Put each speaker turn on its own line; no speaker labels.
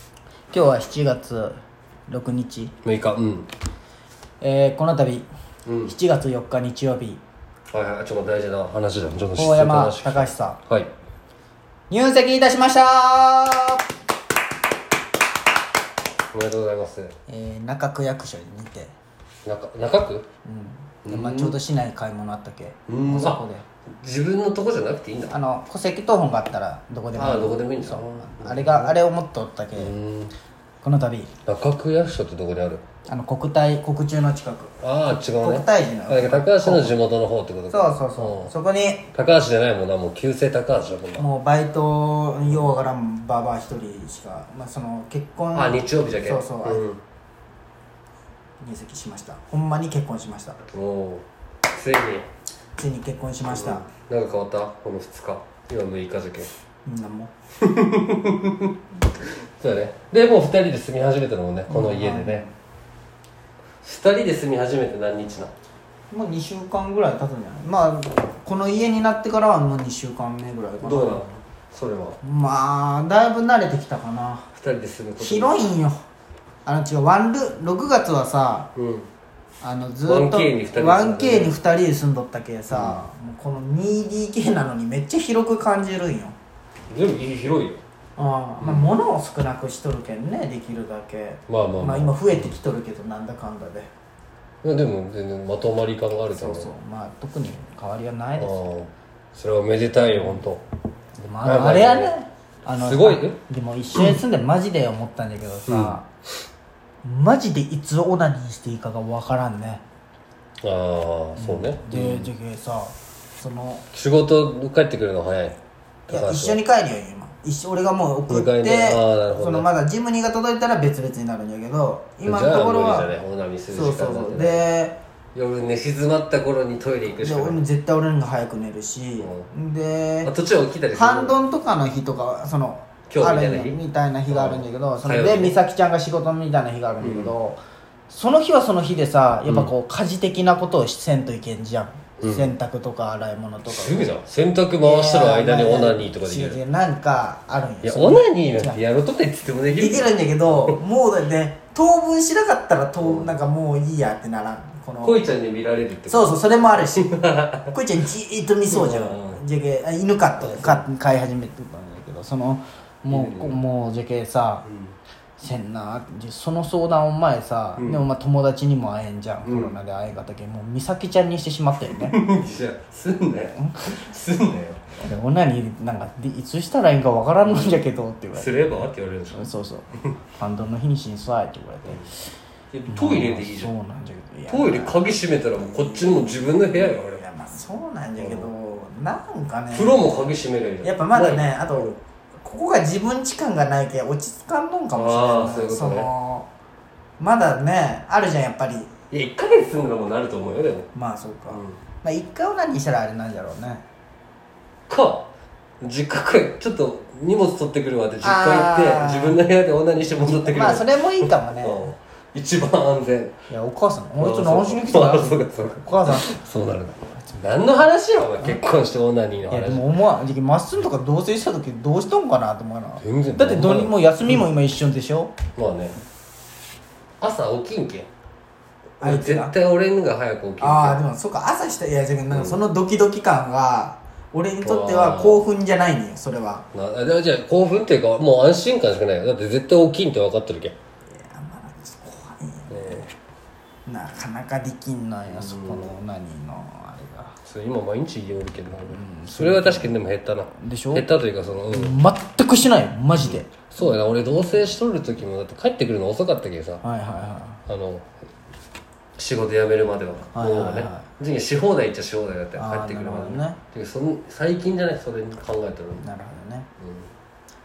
今日は7月6日、
6日うん
えーこの度、
うん
7月4日日曜日
はいはいちょっと大事な話だちょっと
大山
失礼な
高橋さ
話はい
ん入籍いたしました
おめでとうございます
えー中区役所に似て、
中中区
うんでまあ、ちょうど市内買い物あったけ
うん
そこで
自分のとこじゃなくていいんだ
あの戸籍謄本があったらどこでも
ああどこでもいいんだ
そうあれがあれを持っておったけ、
うん
この度
中区役所ってどこにある
あの国体国中の近く
ああ違うね
国体寺の
あだから高橋の地元の方ってこと
そう
か
そうそうそこに
高橋じゃないもんなもう旧姓高橋だもんな
もうバイトようわからんババア一人しか、まあ、その結婚
あ日曜日じゃけ
そうそう、
うん
入籍しましたほんまに結婚しました
もうついに
ついに結婚しました、
なんか変わったこの2日今6日じゃけ
みんなも
そうだねでもう2人で住み始めたのもんねこの家で
うんはい
ね2人で住み始めて何日な
もう2週間ぐらい経つんじゃないまあこの家になってからはもう2週間目ぐらいかな
どうなのそれは
まあだいぶ慣れてきたかな
2人で住むこと
広いんよあの違うワンル6月はさ
うん
あのずっと
1K に二人で住んだね
1K に2人で住んどったけさ、もうこの 2DK なのにめっちゃ広く感じるんよ
でもいい広いよ
ああまあ物を少なくしとるけんねできるだけ
まあまあ
ま
ま
あ
あ、
今増えてきとるけどなんだかんだで
いやでも全然まとまり感があるけ
そ
ど
うそうまあ特に変わりはないです
ああそれはめでたいよ本当。
でも
まあまあ
ああれやねあの
すごいね
でも一緒に住んでマジで思ったんだけどさ、マジでいつオナニーしていいかがわからんね
ああそうね、
でじゃけさその
仕事帰ってくるの早い
いや
は
一緒に帰るよ今一緒俺がもう送って
迎えにあーなるほどね
そのまだジムニーが届いたら別々になるんやけど今
じゃ
の
あ
ところ
無理じゃ
は
ないオナニーする時
そうそう
間なん
そ
て
う
ない
で
夜寝静まった頃にトイレ行くし
で
か
俺
ない
も絶対俺のが早く寝るし、
あ
で
途中起きたりする
半ドンとかの日とかその
今日み
あ
たい
る
な日
みたいな日があるんだけど、
うん
それ
火曜
で
日
美咲ちゃんが仕事みたいな日があるんだけど、その日はその日でさやっぱこう、家事的なことをしせんといけんじゃん、洗濯とか洗い物とか
すぐじゃん洗濯回してる間にオナニーとかでき
いや
る
違うなんかあるんよ
いや
その
オナニーなんてやろうとって言ってもでき
で
る
きるんだけどもうだね当分しなかったら当なんかもういいやってならんこの
恋ちゃんに見られるって
そううそうそれもある しこいちゃんじーっと見そうじゃん、じゃけあ犬飼って飼飼い始めてたんだけどそのもう,、もうじゃけさ、せんなじその相談を前さ、でもまあ友達にも会えんじゃん、コロナで会えんかったけんもう美咲ちゃんにしてしまったよね
じゃあすんなよすんなよ
で女になんかでいつしたらいいんかわからんのじゃけどって言われ
す
て
ればって言われるでしょ
そうそうファンドの日にしんさいって言われて
トイレでいいじゃん
そうなんじゃけど
ト
いや
イレ鍵閉めたらもうこっちも自分の部屋よ
い
俺
やまあそうなんじゃけど、なんかね
風呂も鍵閉めるいいじゃん
やっぱまだねあとここが自分時間がないけん落ち着かんのんかもしれない
あーそういうことね
のまだねあるじゃんやっぱり
いや1ヶ月すんのもなると思うよでも
まあそうか、
うん
まあ一回オナニーしたらあれなんじゃろうね
か実家帰ちょっと荷物取ってくるわって実家行
あ
っ
ー
て自分の部屋で女にして戻ってくる
まあそれもいいかもね
うん一番安全
いやお母さん
あ
俺ちょっと直しに来た
あ そうかそうか
お 母さん
そうなるな何の話やお前結婚してオナニーの
いやで
話
も思わんじゃけまっすんとか同棲した時どうしとんかなと思うな
全然
だってどにもう休みも今一緒でしょ、
まあね朝起きんけん
あいつが
絶対俺んが早く起きる
ああでもそうか朝したいやじゃけなんかそのドキドキ感が俺にとっては
あー
興奮じゃないんよそれは
なだからじゃあ興奮っていうかもう安心感しかないよだって絶対起きんって分かってるけん
いやまあちょっと怖いよなかなかできんのよそこの何のあれが
そう今毎日家おるけどな、それは確かにでも減ったな
でしょ
減ったというかその、うん
全くしないよマジで、
そうやな俺同棲しとる時もだって帰ってくるの遅かったけどさ
はいはいは
あの仕事辞めるまでは、
はいはいは
も
い
うね次し放題っちゃし放題だったよ
あー
帰ってくるまで
なるほどね
てかその最近じゃないそれに考えてる
いなるほどね、